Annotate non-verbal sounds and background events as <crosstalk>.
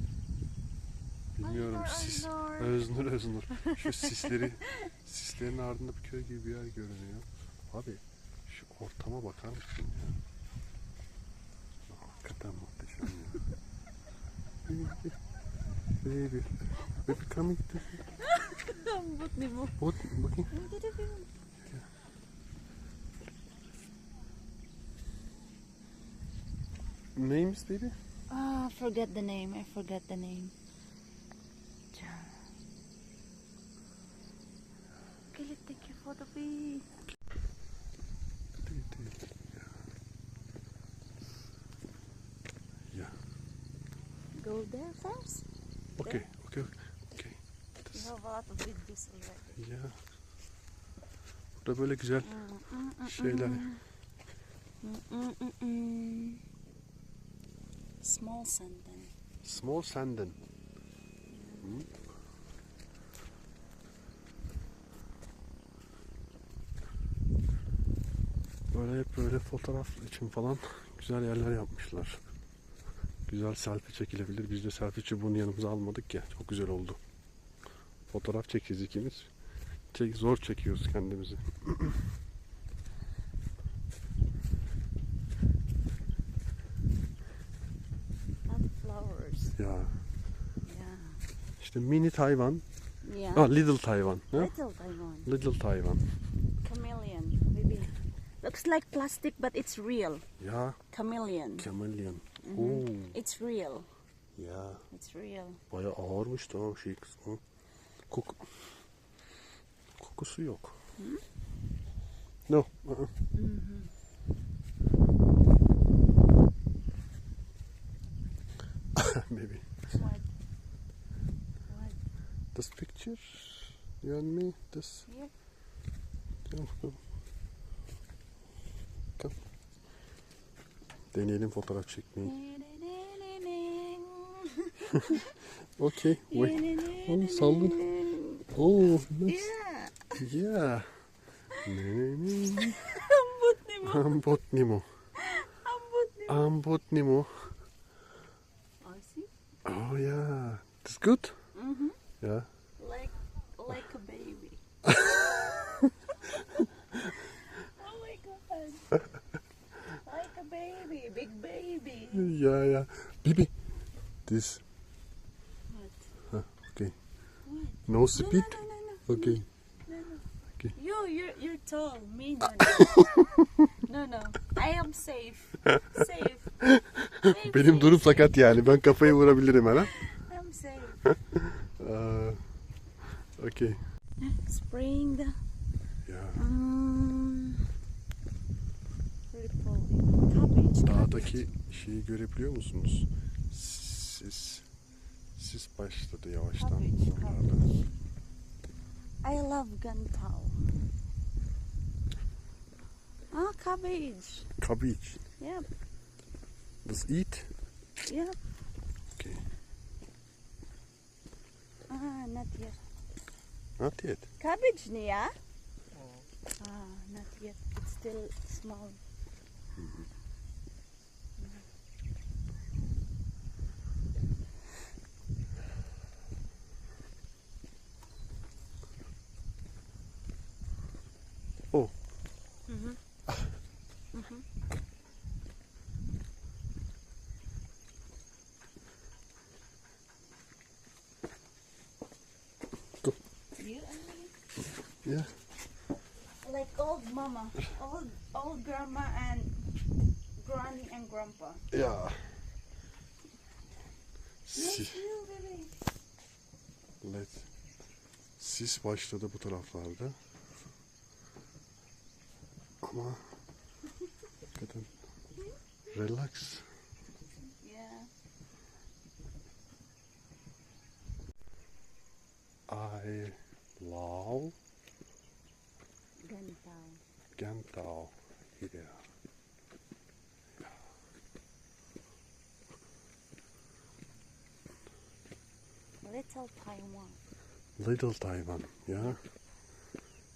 Öznur, sis. Öznur. Öznur. Şu <laughs> sisleri, sislerin ardında bir köy gibi bir yer görünüyor. Abi şu ortama bakar mısın ya? Hakikaten muhteşem ya. Baby, baby, coming to But Nemo. What? Bakayım. Names baby? Ah, forget the name. I forget the name. Okay, let's take your photo, please. Değil, değil. Ya. Go there first. Okay, okay, okay. You have a lot of videos already. Ya. Burada böyle güzel şeyler. Mm-mm-mm. Small sandal. Small Sandon. Hı. Böyle hep böyle fotoğraf için falan güzel yerler yapmışlar. Güzel selfie çekilebilir. Biz de selfie çubuğunu yanımıza almadık ya. Çok güzel oldu. Fotoğraf çekeceğiz ikimiz. Çek, zor çekiyoruz kendimizi. Ya Yeah. işte mini Tayvan. Yeah. Ah Little Tayvan. Ha? Little Taiwan. Little Tayvan. Looks like plastic, but it's real. Yeah. Chameleon. Chameleon. Mm-hmm. Oo. It's real. Yeah. It's real. baya ağırmış tamam şey kısmı. Kok kokusu yok. No. ı-ı. Uh-uh. Mm-hmm. <laughs> Maybe. What? What? This picture. You and me. This. Here? Come, Deneyelim fotoğraf çekmeyi. <laughs> Okay. Wait. Oh, saldın. Oh, nice. Yeah. Ambot ni mo. Ambot Nemo. Ambot ni mo. Ambot Nemo. Oh, see? Oh yeah. It's good? Mm-hmm. Yeah. Like like a baby. <laughs> Yeah, yeah. Bibi. This. What? Okay. What? No speed? No, no, no, no. Okay. No, no. Okay. You, you're, you're tall. Me, no, no. <laughs> no, no. I am safe. Safe. Safe, <laughs> Benim safe, durum sakat yani. Ben kafayı vurabilirim hemen. I'm safe. Aa, okay. Spraying the Ya. um. Dağdaki şeyi görebiliyor musunuz? Sis. Sis başladı yavaştan. Oralarda. I love Gantao. Ah, cabbage. Cabbage. Yep, Let's eat. yep. Okay. Ah, not yet. Not yet. Cabbage niya? Ah, not yet. It's still small. Oh. Mhm. Mhm. Go. You and me? Yeah. Like old mama, old old grandma and granny and grandpa. Yes, Sis, let. Sis başladı bu taraflarda. Ama hakikaten relax. Yeah. I love Gantao here. Little Taiwan. Little Taiwan, yeah.